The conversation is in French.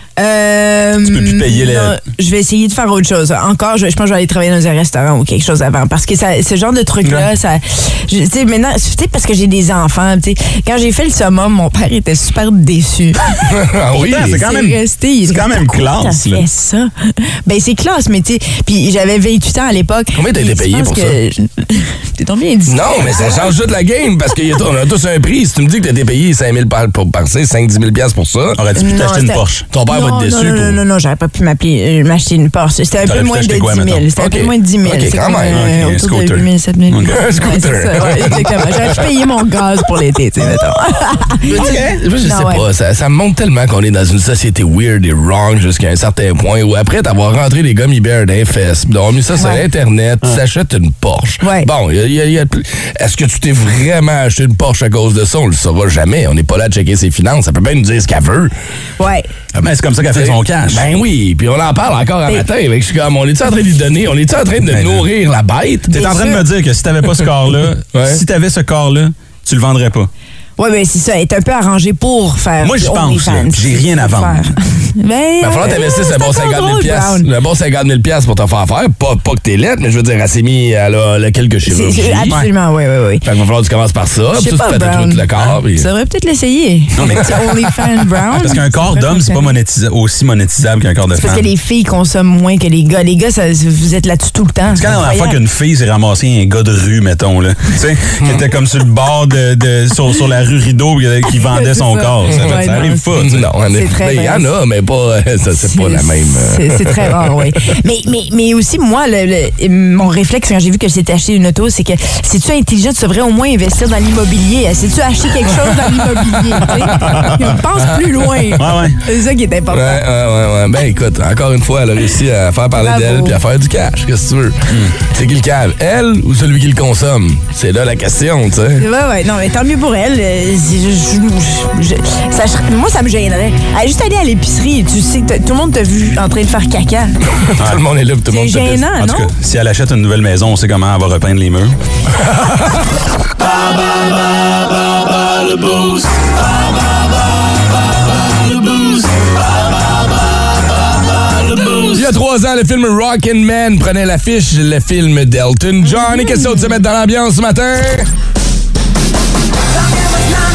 Euh, peux plus payer les- non, Je vais essayer de faire autre chose. Encore, je, je pense que je vais aller travailler dans un restaurant ou quelque chose avant, parce que ça, ce genre de truc là, ça, je- tu sais, maintenant, tu sais, parce que j'ai des enfants, tu sais, quand j'ai fait le summum, mon père était super déçu. Ah oui? Pourtant, c'est quand même- resté, il c'est quand était même comme, Pourquoi classe, t'as là. fait ça. Ben c'est classe, mais tu sais, puis j'avais 28 ans à l'époque. Combien t'as été Et je payé pense pour que ça? je- T'es tombé indiscret. Non, mais ça change toute la game parce qu'on a tous un prix. Si tu me dis que t'as été payé 5 000 par- pour passer, 5-10 000 piastres pour ça, Aurais-tu pu Non, t'acheter une c'était- Porsche? ton père non, va être déçu. Non, non, pour- non, non, j'aurais pas pu m'appeler, euh, m'acheter une Porsche. C'était un T'aurais peu pu moins de t'acheter 10 quoi, 000. mettons? C'était un peu Ok. moins de 10 000. Ok, C'est quand comme, même. euh, Ok, un autour de scooter. 8 000, 7 000. Ok. Un scooter. Ouais, c'est ça, ouais, exactement. J'aurais pu payer mon gaz pour l'été, tu sais, mettons. Je, je sais Non, Ah ouais. pas, ça, ça me montre tellement qu'on est dans une société weird et wrong jusqu'à un certain point où après t'avoir rentré les gummy bears dans les fesses, pis d'avoir mis ça sur Ouais. Internet, tu t'achètes une Porsche. Ouais. Bon, y a- y a- y a plus- est-ce que tu t'es vraiment acheté une Porsche à cause de ça? On le saura jamais. On n'est pas là à checker ses finances. Ça peut bien nous dire ce qu'elle veut. Ouais. Mais Ah ben, c'est comme ça qu'elle fait son cash. Ben oui, puis on en parle encore un Mais- matin. Fait que je suis comme, on est-tu en train de lui donner? On est-tu en train de Ben là. nourrir la bête? T'es en train de me dire que si t'avais pas ce corps-là, Ouais. si t'avais ce corps-là, tu le vendrais pas. Ouais, ben c'est ça. Elle est un peu arrangée pour faire. Moi, je du pense, OnlyFans. là, j'ai rien à vendre. Faire. Ben. Il va falloir euh, t'investir c'est un bon encore 50 000 drôle, piastres. Brown. Un bon 50 000 piastres pour t'en faire faire. Pas, pas que t'es lettre, mais je veux dire, elle s'est mis, elle a, elle a quelques C'est- chirurgies. c'est- Absolument, oui, oui, oui. Fait qu'il va falloir que tu commences par ça. Je Puis sais ça, pas, tu fais tatouer Brown. tout le corps. puis- Tu devrais peut-être l'essayer. Non, mais- C'est OnlyFans Brown. Parce qu'un corps d'homme, c'est pas monétisa- aussi monétisable qu'un corps de C'est parce femme. que les filles consomment moins que les gars. Les gars, ça- vous êtes là-dessus tout le temps. C'est quand la dernière fois qu'une fille s'est ramassée un gars de rue, mettons, là. Tu sais, qui était comme sur le bord de, de- sur, sur la rue Rideau, puis qui vendait son C'est ça. corps. Ça, Ouais, ça arrive non, pas, tu sais. Non, en Ah, C'est effet, très il y en a, mais pas, euh, ça, c'est pas la même. euh. C'est- C'est très rare, oui. Mais, mais, mais aussi, moi, le, le- mon réflexe quand j'ai vu que je s'était acheté une auto, c'est que si tu es intelligent, tu devrais au moins investir dans l'immobilier. Si tu acheter quelque chose dans l'immobilier, tu sais, pense plus loin. Ouais, ouais. C'est ça qui est important. Ouais, ouais, ouais, ouais. Ben écoute, encore une fois, elle a réussi à faire parler Bravo. Hmm. d'elle puis à faire du cash. Qu'est-ce que tu veux? C'est qui le cave? Elle ou celui qui le consomme? C'est là la question, tu sais. Ouais, ouais, non, mais tant mieux pour elle. Euh, si je- je- je- je- ça serait- moi, ça me gênerait. Ah, juste aller à l'épicerie, tu sais que t'as- tout le monde t'a vu en train de faire caca. Tout le monde est là, puis tout le C'est monde se pisse. gênant, En non? tout cas, si elle achète une nouvelle maison, on sait comment elle va repeindre les murs. Il y a trois ans, le film Rockin' Man prenait l'affiche, le film d'Elton John. Et question de se mettre dans l'ambiance ce matin?